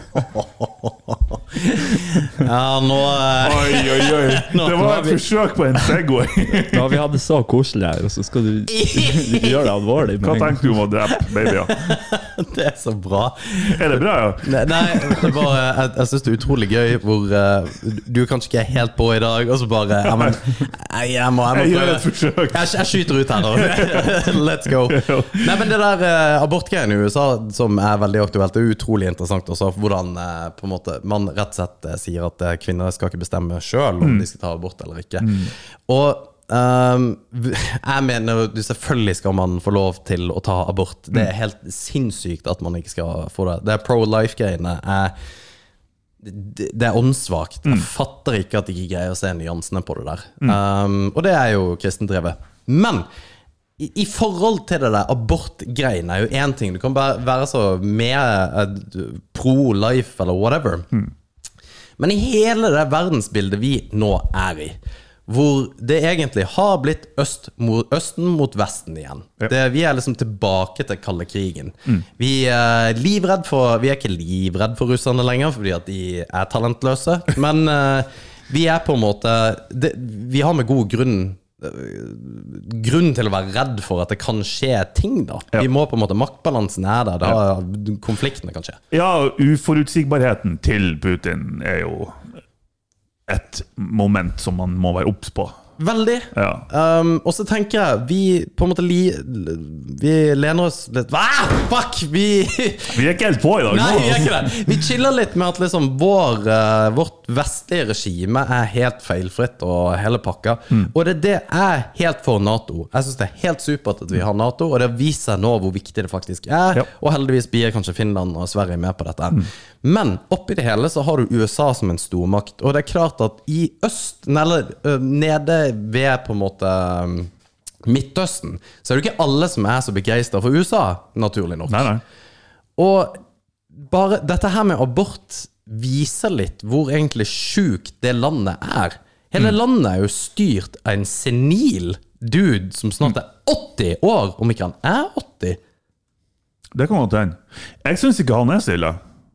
Ja, nå eh, Oi, oi, oi! Det var et forsøk på en Segway. Ja, har vi hatt det så koselig her, og så skal du, du gjøre det alvorlig. Hva tenker du om å drepe babyer? Det er så bra. Er det bra, ja? Nei, nei det bare, jeg, jeg syns det er utrolig gøy hvor uh, du kanskje ikke er helt på i dag, og så bare jeg, men, jeg, jeg, må, jeg må Jeg gjør et forsøk. Jeg, jeg skyter ut her nå. Let's go. Nei, men Det der uh, abortgreiene i USA som er veldig aktuelt, det er utrolig interessant også. Hvordan uh, på en måte man rett og slett eh, sier at eh, kvinner skal ikke bestemme sjøl om de skal ta abort eller ikke. Og Um, jeg mener jo selvfølgelig skal man få lov til å ta abort. Det er helt sinnssykt at man ikke skal få det. Det er pro life-greiene. det, er åndssvakt. Jeg fatter ikke at de ikke greier å se nyansene på det der. Um, og det er jo kristendrevet. Men i, i forhold til det der abortgreiene er jo én ting. Du kan bare være så med uh, pro life eller whatever. Men i hele det verdensbildet vi nå er i, hvor det egentlig har blitt øst mot, Østen mot Vesten igjen. Ja. Det, vi er liksom tilbake til kalde krigen. Vi er livredd for Vi er ikke livredd for russerne lenger, fordi at de er talentløse. Men uh, vi er på en måte det, Vi har med god grunn Grunn til å være redd for at det kan skje ting, da. Ja. Vi må på en måte Maktbalansen er der. Da, Konfliktene kan skje. Ja, uforutsigbarheten til Putin er jo et moment som man må være obs på. Veldig. Ja. Um, og så tenker jeg Vi på en måte li, Vi lener oss litt ah, Fuck! Vi Vi er ikke helt på i dag. Nei, vi er ikke det. Vi chiller litt med at liksom vår, uh, vårt vestlige regime er helt feilfritt og hele pakka. Mm. Og det, det er helt for Nato. Jeg syns det er helt supert at vi har Nato, og det viser seg nå hvor viktig det faktisk er. Ja. Og heldigvis blir kanskje Finland og Sverige med på dette. Men oppi det hele så har du USA som en stormakt, og det er klart at i øst, eller uh, nede ved på en måte Midtøsten, så er det ikke alle som er så begeistra for USA, naturlig nok. Nei, nei. Og bare dette her med abort viser litt hvor egentlig sjukt det landet er. Hele landet er jo styrt av en senil dude som snart er 80 år, om ikke han er 80. Det kan godt hende. Jeg syns ikke han er så ille.